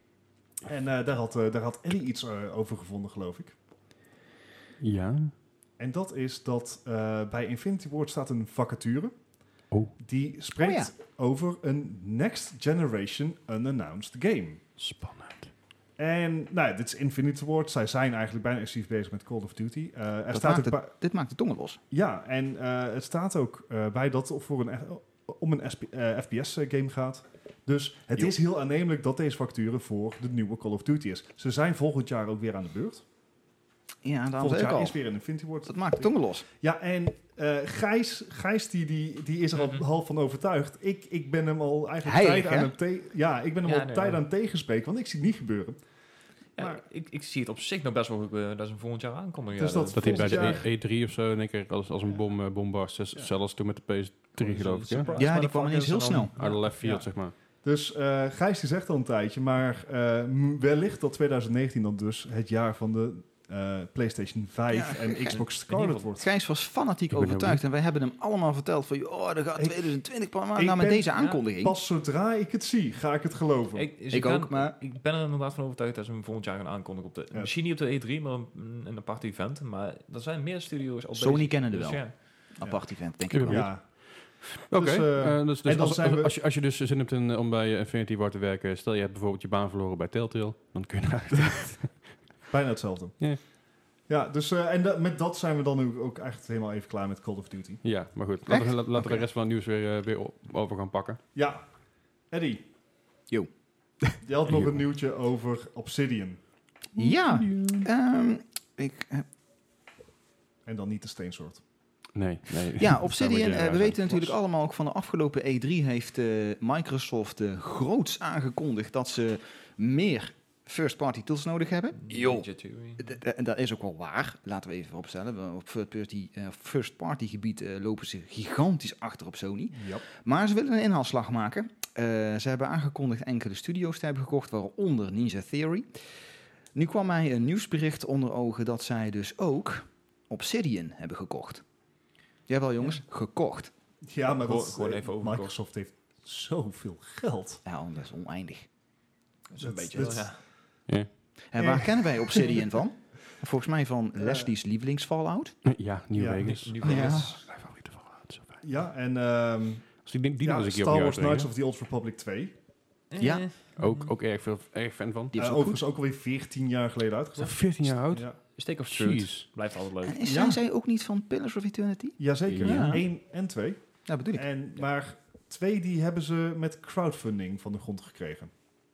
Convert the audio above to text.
En eh, daar, had, eh, daar had Ellie iets eh, over gevonden, geloof ik. Ja. En dat is dat eh, bij Infinity Ward staat een vacature. Oh. Die spreekt over een Next Generation Unannounced Game. Spannend. En nou, ja, dit is Infinity Ward. Zij zijn eigenlijk bijna exclusief bezig met Call of Duty. Eh, er Dat staat maakt ook het- bij- Dit maakt de tongen los. ja, en eh, het staat ook eh, bij dat het voor een, F- om een FPS-game gaat. Dus het Jo. is heel aannemelijk dat deze facturen voor de nieuwe Call of Duty is. Ze zijn volgend jaar ook weer aan de beurt. Ja, daarom Volgend zei ik jaar al. is weer een Infinity Ward. Dat maakt de tongen los. Ja, en eh, Gijs, Gijs die, die, die is er al Mhm. half van overtuigd. Ik, ik ben hem al eigenlijk Heilig, tijd aan hè? het te- ja, ik ben hem Ja, al nee, tijd ja. aan het tegenspreken, want ik zie het niet gebeuren. Ja, Maar- ik, ik zie het op zich nog best wel goed, eh, dat ze hem volgend jaar aankondigen. Dus Ja, dat- Dat hij bij de Volgend E- E3 of zo in één keer als, als een bom, eh, bom barst. Dus Zelfs toen met de PS3 E geloof ik. Hè? Surprise Ja, die motherfuckers kwam ineens heel en snel. dan- Out of left field, Ja. zeg maar. Dus eh, Gijs die zegt al een tijdje, maar eh, m- wellicht dat 2019 dan dus het jaar van de eh, PlayStation 5 Ja, en ja, Xbox Scarlet wordt. Gijs was fanatiek Ik ben overtuigd en wij hebben hem allemaal verteld van, oh, dat gaat Ik- 2020 pas maar. ik Nou, met ben- deze ja, aankondiging. Pas zodra ik het zie, ga ik het geloven. Ik, dus Ik ben- ook, maar- Ik ben er inderdaad van overtuigd dat ze hem volgend jaar gaan aankondigen. Op de, Ja. Misschien niet op de E3, maar een, een apart event. Maar er zijn meer studio's al Sony bezig. kennen er Dus wel. ja. Apart event, denk Ik ik ben wel. ja, Oké. Dus, eh, eh, dus- en dus dan als- zijn we- als- Als je- als je dus zin hebt in, eh, om bij eh, Infinity War te werken. Stel je hebt bijvoorbeeld je baan verloren bij Telltale. Dan kun je naar bijna hetzelfde. Ja. Ja, dus eh, en da- met dat zijn we dan ook, ook echt helemaal even klaar met Call of Duty. Ja, maar goed. Echt? Laten we, la- laten we Oké. de rest van het nieuws weer, eh, weer o- over gaan pakken. Ja, Eddie. Yo. Je had nog Yo. een nieuwtje over Obsidian. Ja, ehm, ik, heb- En dan niet de steensoort. Nee, nee. ja Obsidian, Daar moet je eh, we bij weten natuurlijk allemaal ook van de afgelopen E3 heeft eh, Microsoft eh, groots aangekondigd dat ze meer first-party tools nodig hebben. Ninja Theory. D- d- En dat is ook wel waar, laten we even vooropstellen. We- Op first-party eh, first party gebied eh, lopen ze gigantisch achter op Sony. Ja. Maar ze willen een inhaalslag maken. Eh, ze hebben aangekondigd enkele studio's te hebben gekocht, waaronder Ninja Theory. Nu kwam mij een nieuwsbericht onder ogen dat zij dus ook Obsidian hebben gekocht. Jawel jongens, gekocht. Ja, maar dat, eh, Gewoon even overkocht. Microsoft heeft zoveel geld. Ja, dat is oneindig. Dat is een Dat- beetje... dat- ja. En waar Eh. kennen wij Obsidian van? Volgens mij van Eh. Leslie's lievelings Fallout. gaan. Ja, New Ja. Vegas. Nu- nu- Ja. Mijn favoriete Fallout, zo fijn. Ja, en ehm, Als die die nog ja, eens een keer Star opnieuw Wars Knights uitbrengen. of the Old Republic 2. Ja. Eh, Ook, ook erg, veel, erg fan van. Die Eh, is ook goed. overigens ook alweer 14 jaar geleden Is uitgebracht. 14 jaar oud? Ja. Steak of Truth Jeez. blijft altijd En leuk. is, Ja. zijn zij ook niet van Pillars of Eternity? Jazeker, Ja. 1 en 2. Ja, bedoel ik. En, maar 2 die hebben ze met crowdfunding van de grond gekregen.